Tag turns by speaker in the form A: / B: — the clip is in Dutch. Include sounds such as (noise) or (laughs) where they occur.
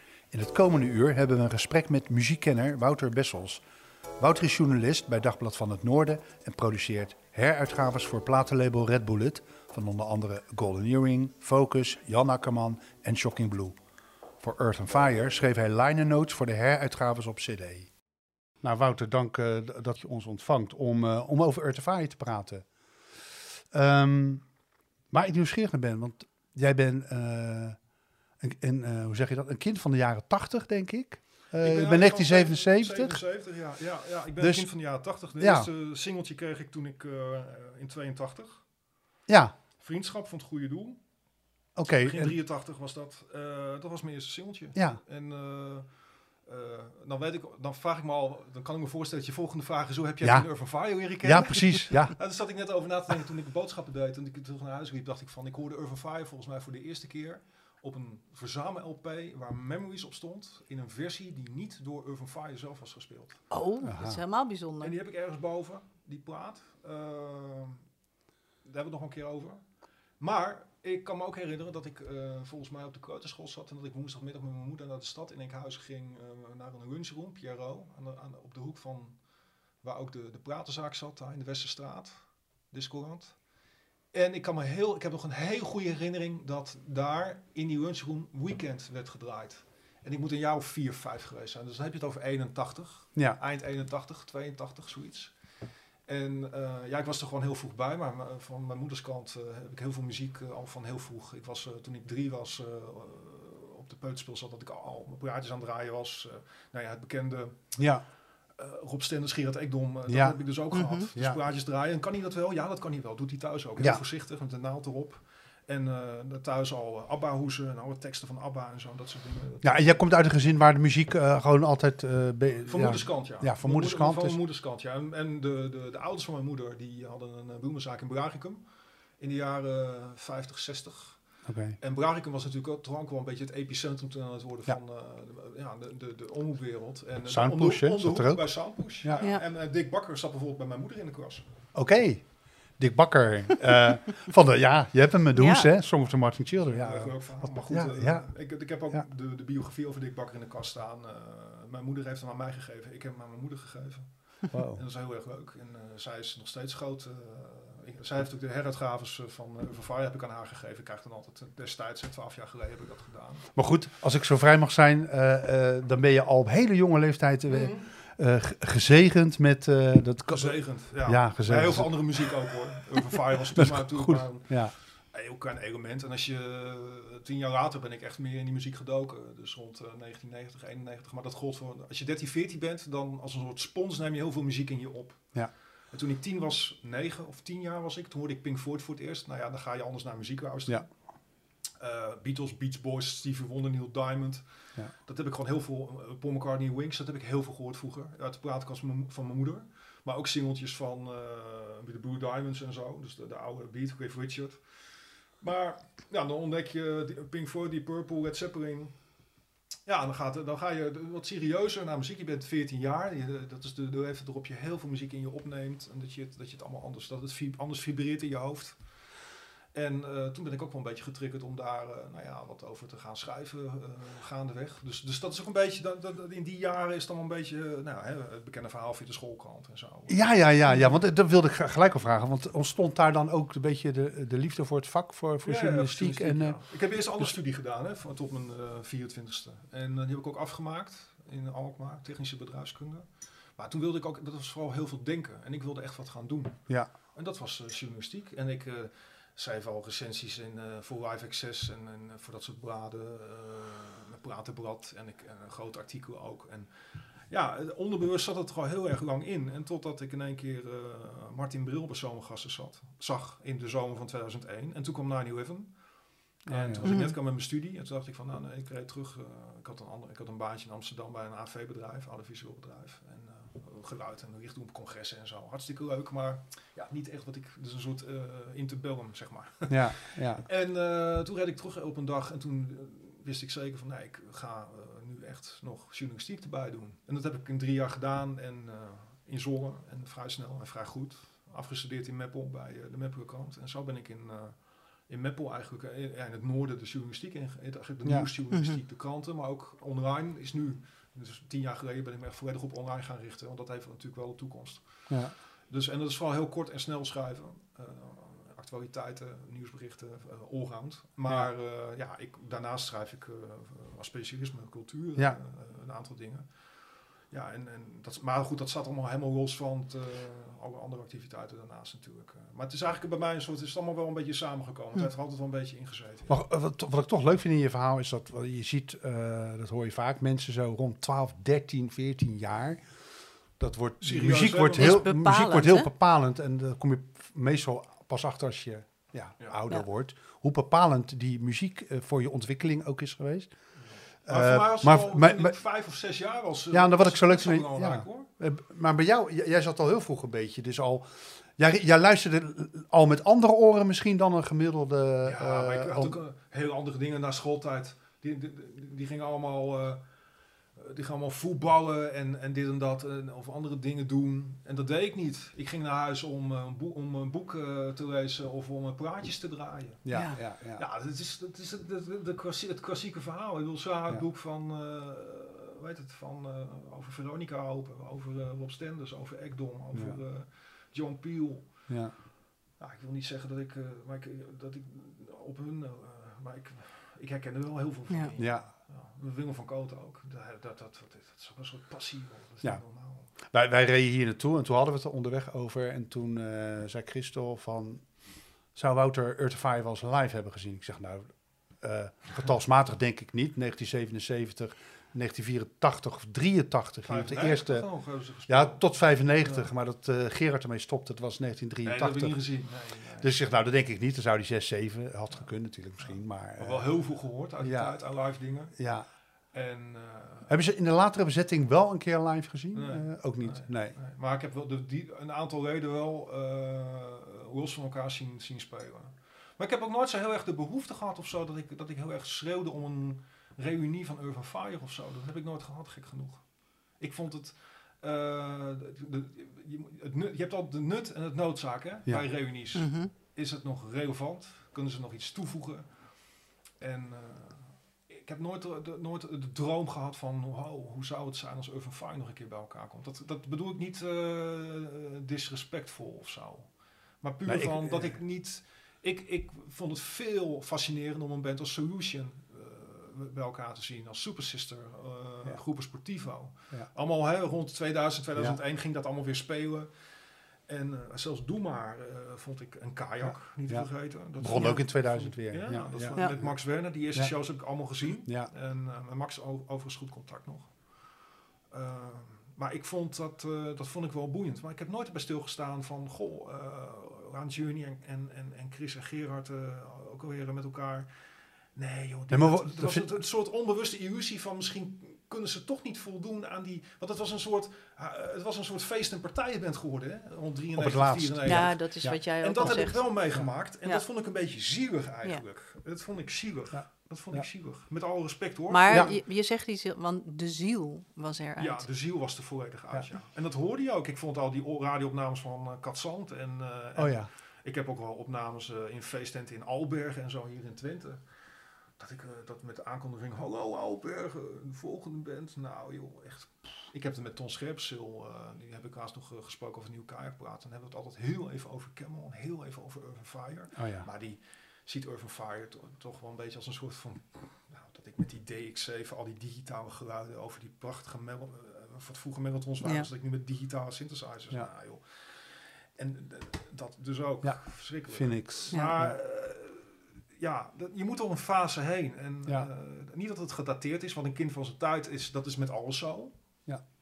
A: In het komende uur hebben we een gesprek met muziekkenner Wouter Bessels. Wouter is journalist bij Dagblad van het Noorden en produceert heruitgaves voor platenlabel Red Bullet van onder andere Golden Earring, Focus, Jan Akkerman en Shocking Blue. Voor Earth and Fire schreef hij liner notes voor de heruitgaves op CD. Nou, Wouter, dank uh, dat je ons ontvangt om, uh, om over Fire te praten. Um, waar ik nieuwsgierig naar ben, want jij bent uh, een, een hoe zeg je dat, een kind van de jaren 80, denk ik. Uh, ik ben, 1977.
B: 77, ja. ja, ja. Ik ben dus, een kind van de jaren 80. De ja. eerste singeltje kreeg ik toen ik uh, in 82.
A: Ja.
B: Vriendschap van het goede doel.
A: Oké. Okay,
B: begin 83 was dat. Uh, dat was mijn eerste singeltje.
A: Ja.
B: En dan weet ik, dan vraag ik me al, dan kan ik me voorstellen dat je volgende vraag is: hoe heb jij
A: ja.
B: Urban Fire leren kennen?
A: Ja, precies. Ja. (laughs)
B: nou, daar zat ik net over na te denken toen ik boodschappen deed. Toen ik terug naar huis liep, dacht ik van: ik hoorde Urban Fire volgens mij voor de eerste keer op een verzamel-LP waar Memories op stond. In een versie die niet door Urban Fire zelf was gespeeld.
C: Oh, Aha. dat is helemaal bijzonder.
B: En die heb ik ergens boven, die plaat. Uh, daar hebben we het nog een keer over. Maar ik kan me ook herinneren dat ik uh, volgens mij op de kleuterschool zat en dat ik woensdagmiddag met mijn moeder naar de stad in Enkhuizen ging uh, naar een lunchroom, Pierrot, aan de, aan, op de hoek van waar ook de, de pratenzaak zat, daar in de Westerstraat, Discoland. En ik, kan me heel, ik heb nog een hele goede herinnering dat daar in die lunchroom weekend werd gedraaid. En ik moet een jaar of vier, vijf geweest zijn. Dus dan heb je het over 81.
A: Ja.
B: Eind 81, 82, zoiets. En uh, ja, ik was er gewoon heel vroeg bij. Maar van mijn moeders kant uh, heb ik heel veel muziek uh, al van heel vroeg. Ik was, toen ik drie was, op de peuterspel zat, dat ik al mijn praatjes aan het draaien was. nou ja, het bekende...
A: Ja.
B: Rob Stenders, Gerard Ekdom, dat
A: ja.
B: heb ik dus ook mm -hmm. gehad. Dus
A: ja.
B: praatjes draaien. En kan hij dat wel? Ja, dat kan hij wel. Doet hij thuis ook. Heel
A: ja.
B: voorzichtig, met de naald erop. En uh, thuis al uh, ABBA-hoesen en alle teksten van ABBA en zo, dat soort dingen.
A: Ja, en jij komt uit een gezin waar de muziek gewoon altijd...
B: van ja. moederskant, ja.
A: Ja, van moederskant.
B: Van, van moederskant, ja. En, en de, de, de, ouders van mijn moeder, die hadden een bloemenzaak in Bragicum. In de jaren 50, 60.
A: Okay.
B: En Bragicum was natuurlijk ook, toch ook wel een beetje het epicentrum toen aan het worden
A: ja.
B: van de, ja, de, de, de omroepwereld. En
A: Soundpush, hè?
B: Bij Soundpush.
A: Ja.
C: Ja.
B: En Dick Bakker zat bijvoorbeeld bij mijn moeder in de klas.
A: Oké. Okay. Dick Bakker. uh, van de, ja, je hebt hem met Does,
C: Ja.
A: hè? Song of the Martin Children.
B: Ja, ook van. Maar goed,
A: ja,
B: uh,
A: ja.
B: Ik, ik heb ook
A: Ja.
B: de, de biografie over Dick Bakker in de kast staan. Uh, mijn moeder heeft hem aan mij gegeven. Ik heb hem aan mijn moeder gegeven.
A: Wow.
B: En dat is heel erg leuk. En uh, zij is nog steeds groot. Ik, zij heeft ook de heruitgaves van uh, heb ik aan haar gegeven. Ik krijg dan altijd destijds, twaalf jaar geleden heb ik dat gedaan.
A: Maar goed, als ik zo vrij mag zijn, dan ben je al op hele jonge leeftijd mm -hmm. Uh, gezegend met uh, dat
B: gezegend ja,
A: ja gezegend.
B: Heel veel andere muziek ook hoor. Urban Fire was toen maar, toen
A: ja.
B: heel klein element en als je tien jaar later ben ik echt meer in die muziek gedoken. Dus rond uh, 1990 91 maar dat gold voor als je 13 14 bent dan als een soort spons neem je heel veel muziek in je op.
A: Ja.
B: En toen ik tien was negen of tien jaar was ik toen hoorde ik Pink Floyd voor het eerst. Nou ja dan ga je anders naar muziek luisteren.
A: Ja
B: uh, Beatles, Beach Boys, Stevie Wonder, Neil Diamond.
A: Ja.
B: Dat heb ik gewoon heel veel. Uh, Paul McCartney, Wings, dat heb ik heel veel gehoord vroeger. Uit de plaatkast van mijn moeder. Maar ook singeltjes van uh, de Blue Diamonds en zo. Dus de, de oude beat, Cliff Richard. Maar ja, dan ontdek je Pink Floyd, die Purple, Led Zeppelin. Ja, dan, gaat, dan ga je wat serieuzer naar muziek. Je bent 14 jaar. Je, dat is de, de leeftijd waarop je heel veel muziek in je opneemt. En dat je, dat je het allemaal anders, dat het anders vibreert in je hoofd. En uh, toen ben ik ook wel een beetje getriggerd om daar uh, nou ja, wat over te gaan schrijven uh, gaandeweg. Dus, dus dat is ook een beetje, dat, dat, in die jaren is dan een beetje nou, hè, het bekende verhaal via de schoolkrant en zo.
A: Ja, ja, ja, ja want dat wilde ik gelijk al vragen. Want ontstond daar dan ook een beetje de, de liefde voor het vak, voor, voor
B: ja,
A: journalistiek?
B: Ja,
A: en,
B: ja. Ik heb eerst een andere studie gedaan, hè, tot mijn 24ste. En die heb ik ook afgemaakt in Alkmaar, technische bedrijfskunde. Maar toen wilde ik ook, dat was vooral heel veel denken. En ik wilde echt wat gaan doen.
A: Ja.
B: En dat was journalistiek. En ik schrijf al recensies in, uh, voor Live Access en, en voor dat soort bladen, uh, Pratenblad en, ik, en een groot artikel ook. En ja, onderbewust zat het er al heel erg lang in. En totdat ik in één keer Martin Bril bij Zomergassen zat, zag in de zomer van 2001. En toen kwam 9-11. En
A: Oh, ja.
B: toen was ik net kwam met mijn studie. En toen dacht ik van, nou nee, ik reed terug. ik, had een ander, ik had een baantje in Amsterdam bij een AV-bedrijf, audiovisueel bedrijf. En, geluid en richting op congressen en zo. Hartstikke leuk, maar ja, niet echt wat ik... Dus een soort uh, interbellum, zeg maar. (laughs)
A: Ja, ja.
B: En uh, toen reed ik terug op een dag en toen wist ik zeker van... Nee, ik ga nu echt nog journalistiek erbij doen. En dat heb ik in drie jaar gedaan en in Zwolle en vrij snel en vrij goed. Afgestudeerd in Meppel bij de Meppel krant. En zo ben ik in, in Meppel eigenlijk in, in, het noorden de journalistiek in, eigenlijk de ja. nieuwsjournalistiek, de kranten, maar ook online is nu. Dus tien jaar geleden ben ik me echt volledig op online gaan richten, want dat heeft natuurlijk wel de toekomst. Ja. Dus, en dat is vooral heel kort en snel schrijven. Uh, actualiteiten, nieuwsberichten, uh, allround. Maar ja. Uh, ja, ik, daarnaast schrijf ik als specialisme cultuur
A: ja.
B: een aantal dingen. Ja, en, en dat, maar goed, dat staat allemaal helemaal los van het, alle andere activiteiten daarnaast natuurlijk. maar het is eigenlijk bij mij een soort, het is allemaal wel een beetje samengekomen. Het heeft er altijd wel een beetje ingezeten.
A: Maar, wat, wat ik toch leuk vind in je verhaal is dat je ziet, dat hoor je vaak, mensen zo rond 12, 13, 14 jaar. Dat wordt,
B: Serieus,
A: muziek, wordt heel, muziek wordt heel bepalend en dan kom je meestal pas achter als je ja, ja. ouder ja. wordt. Hoe bepalend die muziek uh, voor je ontwikkeling ook is geweest.
B: Maar voor mij was vijf of zes jaar was.
A: Ja, dan wat ik zo leuk vind.
B: Ja.
A: Uh, maar bij jou, jij zat al heel vroeg een beetje. Dus al. Jij, jij luisterde al met andere oren misschien dan een gemiddelde.
B: Ja, maar ik had ook heel andere dingen na schooltijd. Die, die, die gingen allemaal. Uh, die gaan allemaal voetballen en, en dit en dat en, of andere dingen doen. En dat deed ik niet. Ik ging naar huis om, uh, een, boek, om een boek uh, te lezen of om uh, praatjes te draaien.
A: Ja, ja, ja.
B: ja. ja het is, het, is het, het, het, het klassieke verhaal. Ik bedoel, zo het boek van, weet het, van over Veronica Open, over Rob Stenders, over Ekdom, over John Peel.
A: Ja.
B: ik wil niet zeggen dat ik, maar ik, dat ik op hun, maar ik, ik herken er wel heel veel van.
A: Ja. ja.
B: Willem van Kooten ook. Dat, dat, dat, dat, dat is ook een soort passie. Dat is
A: ja.
B: normaal.
A: Wij, wij reden hier naartoe en toen hadden we het er onderweg over. En toen uh, zei Christel van... Zou Wouter Fire wel eens live hebben gezien? Ik zeg nou, uh, getalsmatig denk ik niet. 1977, 1984 of 83. Hier de eerste,
B: nog,
A: ja, tot 95. Ja. Maar dat uh, Gerard ermee stopte, het was 1983.
B: Nee, dat heb ik niet gezien. Nee, nee.
A: Dus ik zeg, nou, dat denk ik niet. Dan zou die 6, 7 had gekund natuurlijk misschien. Maar,
B: maar wel heel veel gehoord uit die
A: ja.
B: tijd, aan live dingen.
A: Ja.
B: En, uh,
A: hebben ze in de latere bezetting wel een keer live gezien?
B: Nee,
A: uh, ook niet. Nee.
B: nee. Maar ik heb wel de, die, een aantal leden wel uh, los van elkaar zien, zien spelen. Maar ik heb ook nooit zo heel erg de behoefte gehad of zo dat ik, dat ik heel erg schreeuwde om een reunie van Urban Fire of zo. Dat heb ik nooit gehad, gek genoeg. Ik vond het. De, de, je, het nut, je hebt al de nut en het noodzaak hè, ja. bij reunies.
C: Mhm.
B: Mm -hmm. Is het nog relevant? Kunnen ze nog iets toevoegen? En ik heb nooit de, nooit de droom gehad van oh, hoe zou het zijn als Urban Fire nog een keer bij elkaar komt. Dat, dat bedoel ik niet uh, disrespectvol of zo. Maar puur nee, van ik, dat ik niet. Ik, ik vond het veel fascinerender om een band als Solution uh, bij elkaar te zien. Als Super Sister, uh, ja. Groepen Sportivo.
A: Ja.
B: Allemaal hè, rond 2000, 2001 ja. ging dat allemaal weer spelen. En uh, zelfs Doe Maar uh, vond ik een kajak, ja. niet te
A: ja.
B: vergeten.
A: Dat begon ook in 2000 weer.
B: Ja, ja. Dat vond, met Max Werner. Die eerste shows heb ik allemaal gezien.
A: Ja.
B: En uh, met Max overigens goed contact nog. Uh, maar ik vond dat, dat vond ik wel boeiend. Maar ik heb nooit bij stilgestaan van... Goh, Raan Juni en, en, en, en Chris en Gerard ook alweer met elkaar... Nee joh,
A: nee, maar
B: dat, dat was een, een soort onbewuste illusie van misschien kunnen ze toch niet voldoen aan die... Want het was een soort, uh, het was een soort feest- en partijenband geworden, hè? Rond 93, 94.
C: Ja, dat is ja. wat jij ook
B: En dat heb
C: zegt.
B: ik wel meegemaakt. En ja. dat vond ik een beetje zielig eigenlijk. Dat vond ik zielig. Dat vond ik zielig. Met alle respect hoor.
C: Maar je, je, zegt die ziel, want de ziel was eruit.
B: Ja, de ziel was er volledig uit, ja. En dat hoorde je ook. Ik vond al die radioopnames van uh, Katzand. En, uh,
A: oh ja.
B: Ik heb ook wel opnames in feesttenten in Albergen en zo hier in Twente dat ik uh, dat met de aankondiging, hallo Albergen, de volgende band. Nou joh, echt. Pff. Ik heb het met Ton Scherpzeel, uh, die heb ik laatst nog uh, gesproken over nieuw kajakpraat. En hebben we het altijd heel even over Camel en heel even over Urban Fire.
A: Oh, ja.
B: Maar die ziet Urban Fire to toch wel een beetje als een soort van, nou, dat ik met die DX7, al die digitale geluiden over die prachtige, wat vroeger marathons waren, ja. dat ik nu met digitale synthesizers,
A: ja.
B: nou joh. En dat dus ook,
A: ja.
B: verschrikkelijk.
A: Phoenix.
B: Maar ja, dat, je moet door een fase heen. En ja. uh, niet dat het gedateerd is, want een kind van zijn tijd is, dat is met alles zo.
A: Ja.